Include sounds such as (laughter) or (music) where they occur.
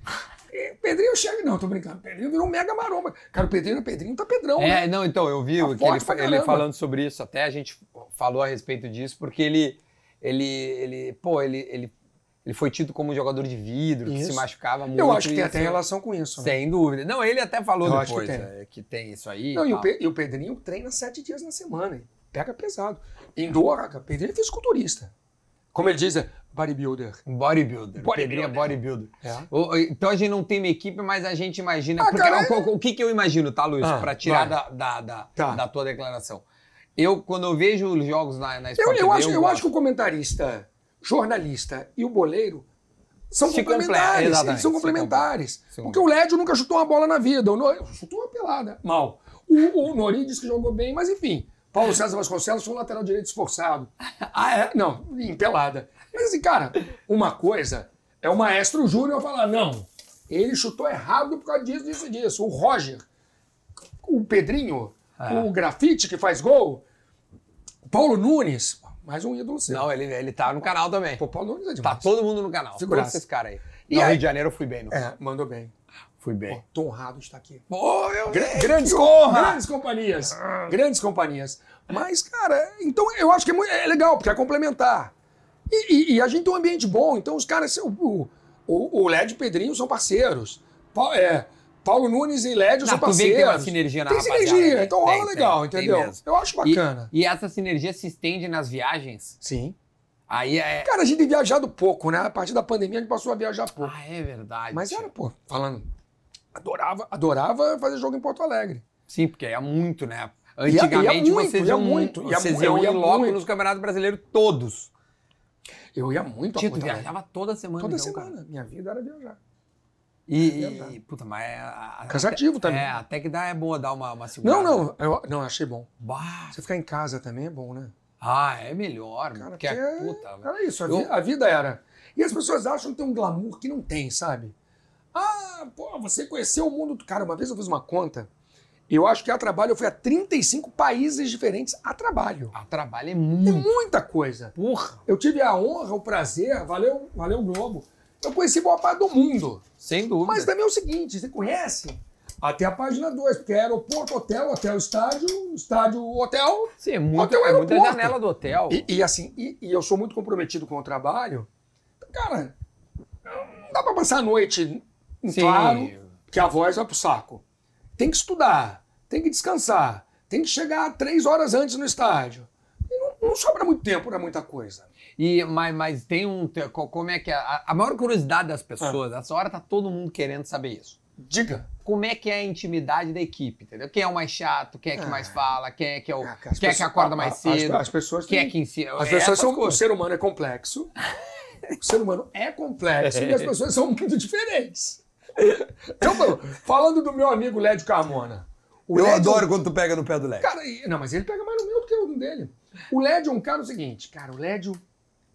E o Pedrinho chega, não, tô brincando. O Pedrinho virou um mega maromba. Cara, o Pedrinho, o Pedrinho tá pedrão, né? É, não, então, eu vi Tá o que forte ele, fa- pra ele caramba. falando sobre isso, até a gente falou a respeito disso, porque ele, ele, ele pô, ele, ele, ele foi tido como um jogador de vidro, que se Isso. machucava muito. Eu acho que tem e até isso- é. relação com isso. né? Sem dúvida. Não, ele até falou Eu acho depois que tem. é, que tem isso aí. Não, e, o tal. Pe- e o Pedrinho treina sete dias na semana. hein? Pega pesado. Indoor, cara, o Pedrinho é fisiculturista. Como ele diz, é bodybuilder. Um Bodybuilder. Bodybuilder. Pedrinho é bodybuilder. É. O- o- Então a gente não tem uma equipe, mas a gente imagina. Ah, porque é cara, o- o, o que, que eu imagino, tá, Luiz? Ah, pra tirar vai. da, da, da, Tá. da tua declaração. Eu, quando eu vejo os jogos na, na Eu, Sport eu, TV, acho, eu gosto. acho que o comentarista, jornalista e o boleiro são Se completam, complementares. exatamente, Eles são se complementares. completam, se porque o Lédio nunca chutou uma bola na vida. O Nori chutou uma pelada. Mal. O, o Nori disse que jogou bem, mas enfim. Paulo César Vasconcelos foi um lateral (laughs) direito esforçado. Ah, é? Não, em pelada. Mas assim, cara, uma coisa é o Maestro Júnior falar, não, ele chutou errado por causa disso, disso e disso. O Roger, o Pedrinho, É. o Grafite que faz gol, o Paulo Nunes, mais um ídolo seu. Não, ele, ele tá no canal também. Pô, Paulo Nunes é Tá demais. todo mundo no canal. Figuraça. Todos esses caras aí. E no aí- Rio de Janeiro eu fui bem. No... É, mandou bem. Fui Pô, bem. tô honrado de estar aqui. Pô, eu... grandes, que honra! grandes companhias. Grandes companhias. Mas, cara, então eu acho que é, muito, é legal, porque é complementar. E, e- e a gente tem um ambiente bom, então os caras. O, o, o- o LED e o Pedrinho são parceiros. Pa- é, Paulo Nunes e LED são Tá, tu vê que parceiros. tem uma sinergia na Tem rapaziada, sinergia, né? então rola Tem, legal, tem, tem entendeu? mesmo. eu acho E- bacana. E, essa sinergia se estende nas viagens? Sim. Aí é... Cara, a gente tem viajado pouco, né? A partir da pandemia a gente passou a viajar pouco. Ah, é verdade. Mas era, pô, falando. Adorava, adorava fazer jogo em Porto Alegre. Sim, porque ia muito, né? ia Antigamente muito, vocês ia iam muito, ia vocês mu- iam eu ia em loco muito. nos Campeonatos Brasileiros todos. Eu ia muito a Tito, Porto Alegre. viajava toda semana. Toda então, semana. cara. Minha vida era viajar. E, É verdade. e- puta, mas... é- a- a- Cansativo também. É, até que dá, é boa dar uma, uma segurada. Não, não, eu não, achei bom. Bah. Você ficar em casa também é bom, né? Ah, é melhor. Cara, porque, porque é... é- Puta, Era isso, a, Eu- vi- a vida era. E as pessoas acham que tem um glamour que não tem, sabe? Ah, pô, você conheceu o mundo. do- Cara, uma vez eu fiz uma conta, eu acho que a trabalho eu fui a 35 países diferentes a trabalho. a trabalho é É muito... muita coisa. Porra. Eu tive a honra, o prazer, valeu, valeu Globo. Eu conheci boa parte do mundo. Sem dúvida. Mas também é o seguinte, você conhece? Até a página 2, porque é aeroporto, hotel, hotel, estádio, estádio, hotel. Sim, é muito, Até o é muita aeroporto. janela do hotel. E, e assim, e, e eu sou muito comprometido com o trabalho. Então, Cara, não dá pra passar a noite em Sim. claro, que a voz vai pro saco. Tem que estudar, tem que descansar, tem que chegar três horas antes no estádio. E não, não sobra muito tempo pra muita coisa. E, mas, mas tem um. te- co- Como é que é? A, a maior curiosidade das pessoas, Ah. essa hora tá todo mundo querendo saber isso. Diga. Como é que é a intimidade da equipe, entendeu? Quem é o mais chato, quem é que Ah. mais fala, quem é que, é o, Ah, cara, quem as é que pessoas- acorda a- mais as- cedo, As, pessoas quem é têm- que ensina. As pessoas essas são. O coisas. ser humano (laughs) é complexo. O ser humano é complexo e as pessoas são muito diferentes. Então, mano, falando do meu amigo Lédio Carmona. O Lédio- é um quando tu pega no pé do leque. Cara, e- não, mas ele pega mais no meu do que no dele. O Lédio é um cara o seguinte, cara, o Lédio.